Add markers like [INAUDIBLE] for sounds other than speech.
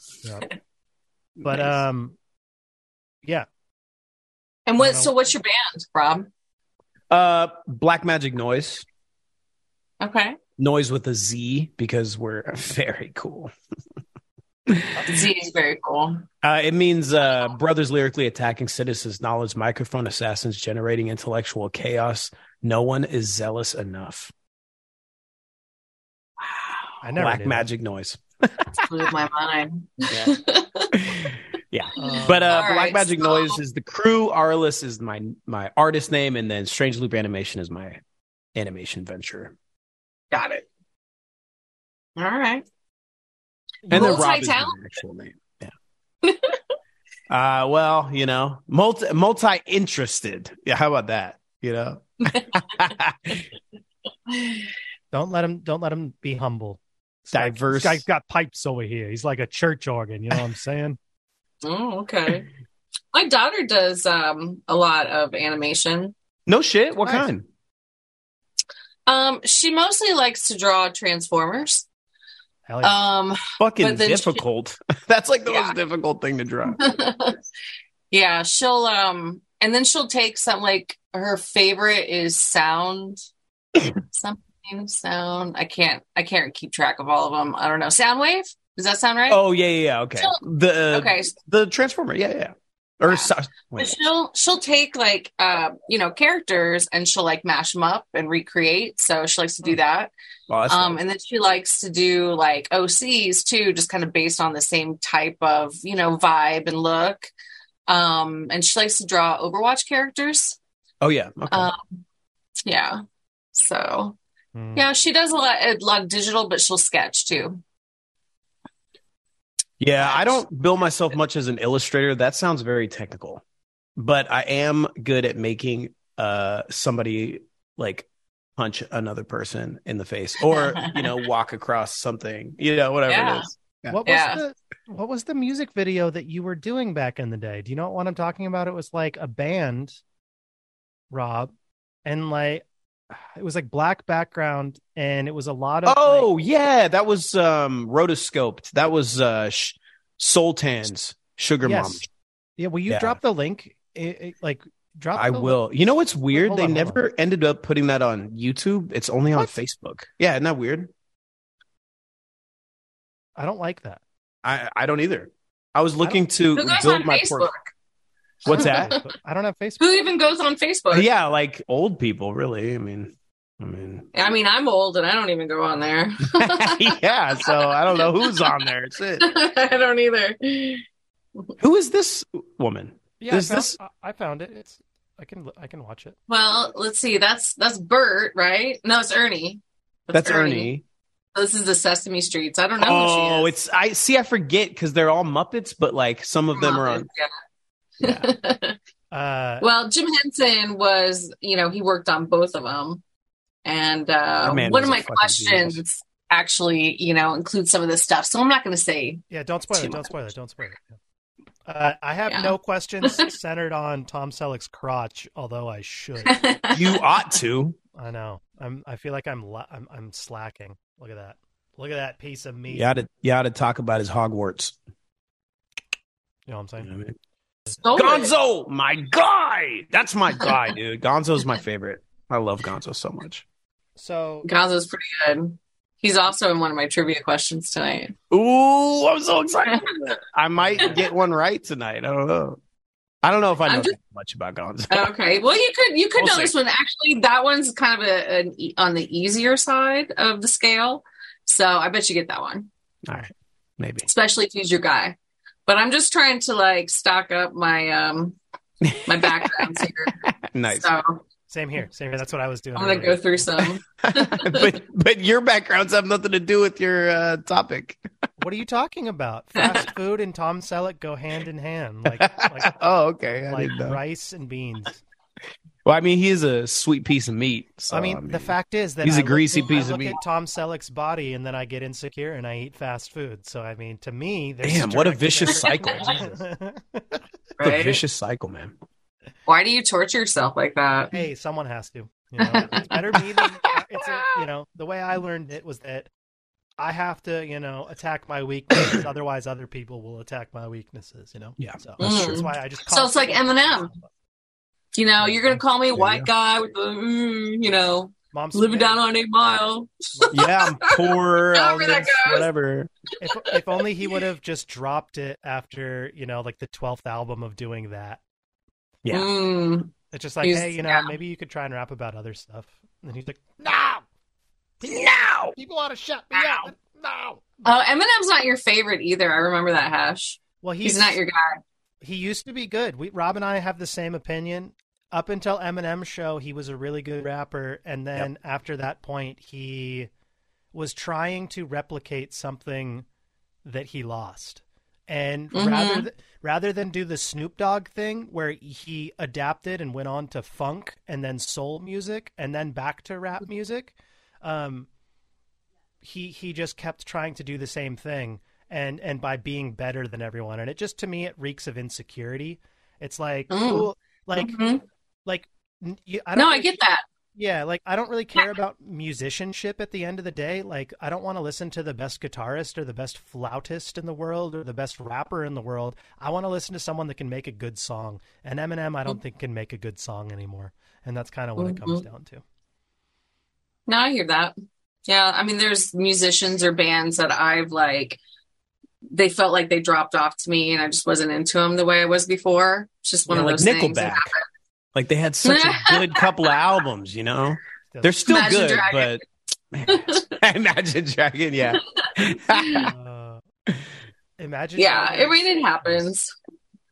Yeah. But um, yeah, [LAUGHS] And I what? don't- So what's your band, Rob? Uh, black magic noise, Okay. noise with a Z because we're [LAUGHS] very cool. Z is very cool. Uh, it means uh, brothers lyrically attacking citizens, knowledge microphone assassins generating intellectual chaos. No one is zealous enough. I never Black knew that. magic noise. Blew my mind. [LAUGHS] Yeah. yeah. But uh, All Black right, Magic so- Noise is the crew. Arliss is my my artist name, and then Strange Loop Animation is my animation venture. Got it. All right. And then Rob is my Multi-talent? actual name. Yeah. uh, well, you know, multi multi interested. Yeah, how about that? You know. don't let him don't let him be humble. This guy- Diverse. This guy's got pipes over here. He's like a church organ. You know what I'm saying? Oh, okay. My daughter does um, a lot of animation. no shit. What Nice. kind? Um, she mostly likes to draw Transformers. Hell yeah. Um, Fucking But then she- difficult. [LAUGHS] That's like the Yeah. most difficult thing to draw. yeah, she'll um, and then she'll take some like her favorite is [COUGHS] sound, something sound. I can't, I can't keep track of all of them. I don't know. Soundwave. Does that sound right? Oh yeah, yeah, yeah. Okay. So- The okay. the Transformer. Yeah, yeah. Or Yeah. so- But wait. she'll she'll take like uh, you know characters and she'll like mash them up and recreate. So she likes to do that. Hmm. Well, that's Um, and then she likes to do like OCs too, just kind of based on the same type of you know vibe and look. Um, and she likes to draw Overwatch characters. Oh yeah. Okay. Um, yeah. So Hmm. Mm. yeah, she does a lot a lot of digital, but she'll sketch too. yeah, I don't bill myself much as an illustrator. That sounds very technical, but I am good at making uh somebody like punch another person in the face [LAUGHS] or you know walk across something you know [LAUGHS] whatever Yeah. it is What was Yeah. the what was the music video that you were doing back in the day? Do you know what I'm talking about? It was like a band, Rob, and like it was like black background, and it was a lot of oh like, yeah that was um rotoscoped that was uh sh- sultan's sugar yes. mom yeah. Will you Yeah. drop the link? It- it- like drop. I the link. will. You know what's weird? hold they on, hold never ended up putting that on YouTube. It's only on What? Facebook. Yeah, isn't that weird? I don't like that. I I don't either. I was looking to Who goes build on my Facebook? port- [LAUGHS] What's I don't that? have Facebook. I don't have Facebook. Who even goes on Facebook? yeah, like old people, really. I mean, [LAUGHS] I mean, I mean, I'm old and I don't even go on [LAUGHS] there. [LAUGHS] yeah. So I don't know who's on there. Shit. I don't either. Who is this woman? Yeah, I Is found, this- I- I found it. It's I can I can watch it. Well, let's see. That's that's Bert, right? No, it's Ernie. That's Ernie. This is the Sesame Streets. I don't know. Oh, who she is. it's I see. I forget because they're all Muppets, but like some of them are on. Yeah. Yeah. [LAUGHS] Uh, well, Jim Henson was, you know, he worked on both of them, and uh, That man one of was a my fucking questions genius. actually, you know, includes some of this stuff. So I'm not going to say. Yeah, don't spoil Too it. Don't much. spoil it. Don't spoil it. Uh, I have Yeah. [LAUGHS] no questions centered on Tom Selleck's crotch, although [LAUGHS] I should. You ought to. I know. I'm. I feel like I'm. la- I'm. I'm slacking. Look at that. Look at that piece of meat. You ought to. You ought to talk about his Hogwarts. You know what I'm You know saying? what I mean? Stole it. Gonzo, Oh. my guy. That's my guy, dude. Gonzo's my favorite. I love Gonzo so much. So Gonzo's pretty good. He's also in one of my trivia questions tonight. Ooh, I'm so excited. [LAUGHS] I might get one right tonight. I don't know. I don't know if I know I'm just- that much about Gonzo. Okay. Well, you could you could We'll know see. this one. Actually, that one's kind of a, an e- on the easier side of the scale. So I bet you get that one, [LAUGHS] Maybe. especially if he's your guy. But I'm just trying to like stock up my um [LAUGHS] my backgrounds here. Nice. So I'm same here. Same here. That's what I was doing. gonna go earlier. through some. [LAUGHS] but but your backgrounds have nothing to do with your uh, topic. What are you talking [LAUGHS] about? Fast food and Tom Selleck go hand in [LAUGHS] hand, like like, oh, okay. I like didn't know. rice and beans. Well, I mean, he is a sweet piece of meat. So, I, mean, the fact is that he's a a greasy piece I of look meat. At Tom Selleck's body, and then I get insecure and I eat fast food. So I mean, to me, there's Damn, what a direct vicious cycle. connection. [LAUGHS] It's a Right? vicious cycle, man. Why do you torture yourself like that? hey, someone has to. You know, it's better me than it's a, you know the way I learned it was that I have to, you know, attack my weaknesses. otherwise, other people will attack my weaknesses. You know. Yeah, So that's that's, true. why I just. Mm. So it's like Eminem. You know, you're gonna call me a There you white guy with the, mm, you know, Mom's living down on eight mile. yeah, I'm poor. all However that this, goes. whatever. if if only he would have just dropped it after you know like the twelfth album of doing that. Yeah. Mm. It's just like, He's- hey, you know, yeah. maybe you could try and rap about other stuff. And he's like, no, No. people want to shut me Ow. out. No. Oh, Eminem's not your favorite either. I remember that hash. Well, He's, not your guy. He used to be good. We Rob and I have the same opinion. Up until Eminem's show, he was a really good rapper, and then after that point, he was trying to replicate something that he lost. And Mhm. rather th- rather than do the Snoop Dogg thing, where he adapted and went on to funk and then soul music and then back to rap music, um, he he just kept trying to do the same thing and and by being better than everyone and it just to me it reeks of insecurity it's like Mm. cool, like Mhm. like n- you, I don't no, I really- get that. yeah like I don't really care about musicianship at the end of the day like I don't want to listen to the best guitarist or the best flautist in the world or the best rapper in the world I want to listen to someone that can make a good song and Eminem Mm-hmm. I don't think can make a good song anymore and that's kind of what it comes down to No, I hear that. Yeah, I mean, there's musicians or bands that I've like, they felt like they dropped off to me, and I just wasn't into them the way I was before. It's just one Yeah, of like those things. that Nickelback. Like they had such a good couple of albums, you know. They're still Imagine good, Dragon. but man, [LAUGHS] Imagine Dragon, yeah. uh, imagine yeah, I Dragons- mean, it happens.